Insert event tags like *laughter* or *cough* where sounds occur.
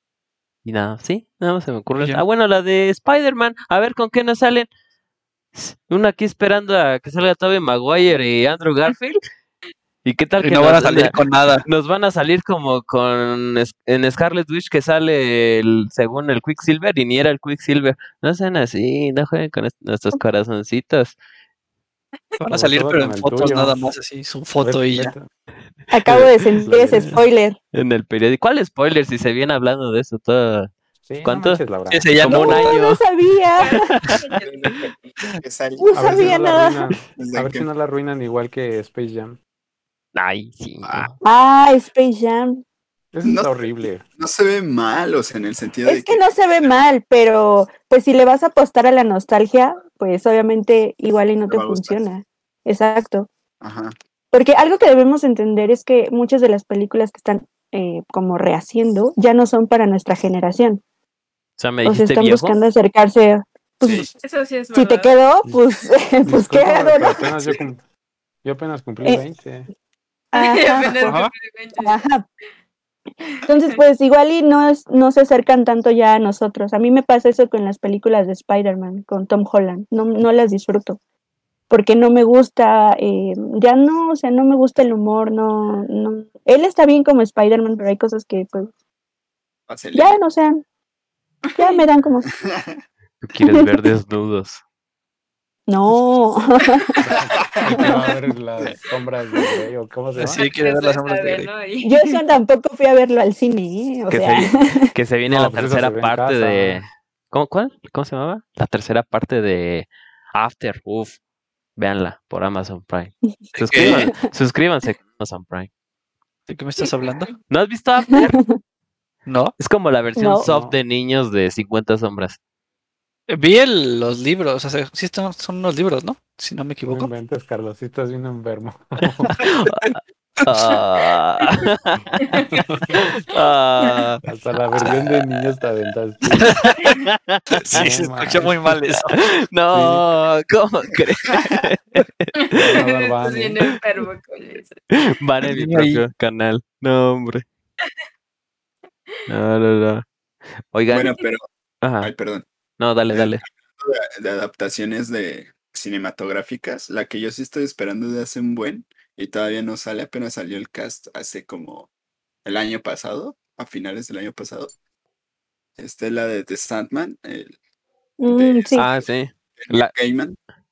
Y nada, sí, nada más se me ocurre. Ya. Ah, bueno, la de Spider-Man. A ver con qué nos salen. Una aquí esperando a que salga Tobey Maguire y Andrew Garfield. ¿Y qué tal Y que no van a nos- salir con nada. *laughs* nos van a salir como con es- en Scarlet Witch que sale el, según el Quicksilver y ni era el Quicksilver. No sean así, no jueguen con est- *laughs* nuestros corazoncitos. Van Como a salir, todo pero con en el fotos tuyo. nada más, así, su foto Vete- y ya. vete- Acabo de *laughs* sentir ese spoiler. En el periódico. ¿Cuál spoiler si se viene hablando de eso todo? Sí, no ¿Cuántos? manches, Laura. Ese ya Como no. un año. No, no sabía. Desde que- que salió, No A ver si sabía no la *laughs* nada. arruinan. desde A ver que- si no la arruinan igual que Space Jam. Ay, sí. no. Ah, Ah, Space Jam. Eso No. está horrible. no se ve mal, o sea, en el sentido de Es que no se ve mal, pero pues si le vas a apostar a la nostalgia, pues obviamente igual y no Te te va a gustar. funciona. Exacto. Ajá. Porque algo que debemos entender es que muchas de las películas que están eh, como rehaciendo ya no son para nuestra generación. O sea, me O sea, dijiste están viejo. buscando acercarse. a- Pues, Sí. Eso sí es Si te verdad. *laughs* quedó, pues, *laughs* *laughs* pues qué Disculpa, hago, porque ¿no? apenas yo, cum- yo apenas cumplí Eh. 20. *laughs* *laughs* Ajá, Apenas Ajá. cumplí 20. ajá. Entonces, pues igual y no, es- no se acercan tanto ya a nosotros. A mí me pasa eso con las películas de Spider-Man, con Tom Holland. No, no las disfruto. Porque no me gusta, eh, ya no, o sea, no me gusta el humor, no, no. Él está bien como Spider-Man, pero hay cosas que, pues, Vaselina. ya no sean, ya me dan como, Tú quieres ver desnudos. no. *laughs* Porque va a ver las sombras de Grey o cómo ¿Ah, se llama. Sí, quiere ver las sombras de Grey. Esta de Grey. *laughs* Yo eso tampoco fui a verlo al cine, ¿eh? *laughs* O Que sea, se, que se *laughs* viene No, la pues eso se tercera ve en parte casa. de. ¿Cómo, cuál? ¿Cómo se llamaba? La tercera parte de After. Uf. Véanla por Amazon *laughs* Prime. Suscríbanse, suscríbanse con Amazon Prime. ¿De qué me estás hablando? ¿No has visto After? No. Es como la versión No. soft No. de niños de 50 sombras. *laughs* Vi el- los libros, o sea, sí están- son unos libros, ¿no? Si no me No equivoco. inventes, Carlos, si estás bien enfermo. Ah. *laughs* Ah. *laughs* Hasta la versión de niños te aventaste. *laughs* *laughs* Sí, se No escucha muy mal ¿eh? eso. no, ¿cómo crees? Ahora van, *laughs* Estás bien ¿eh? enfermo con eso. Van en mi Niño ahí. propio canal. *laughs* No, hombre. No, no, no. Oigan, Bueno, pero, ajá. ay, perdón. no, dale, eh, dale. de adaptaciones de cinematográficas, la que yo sí estoy esperando de hace un buen y todavía no sale, apenas salió el cast hace como el año pasado, a finales del año pasado. Esta es la de The Sandman, el mm, sí. Ah, sí. La, Gaiman,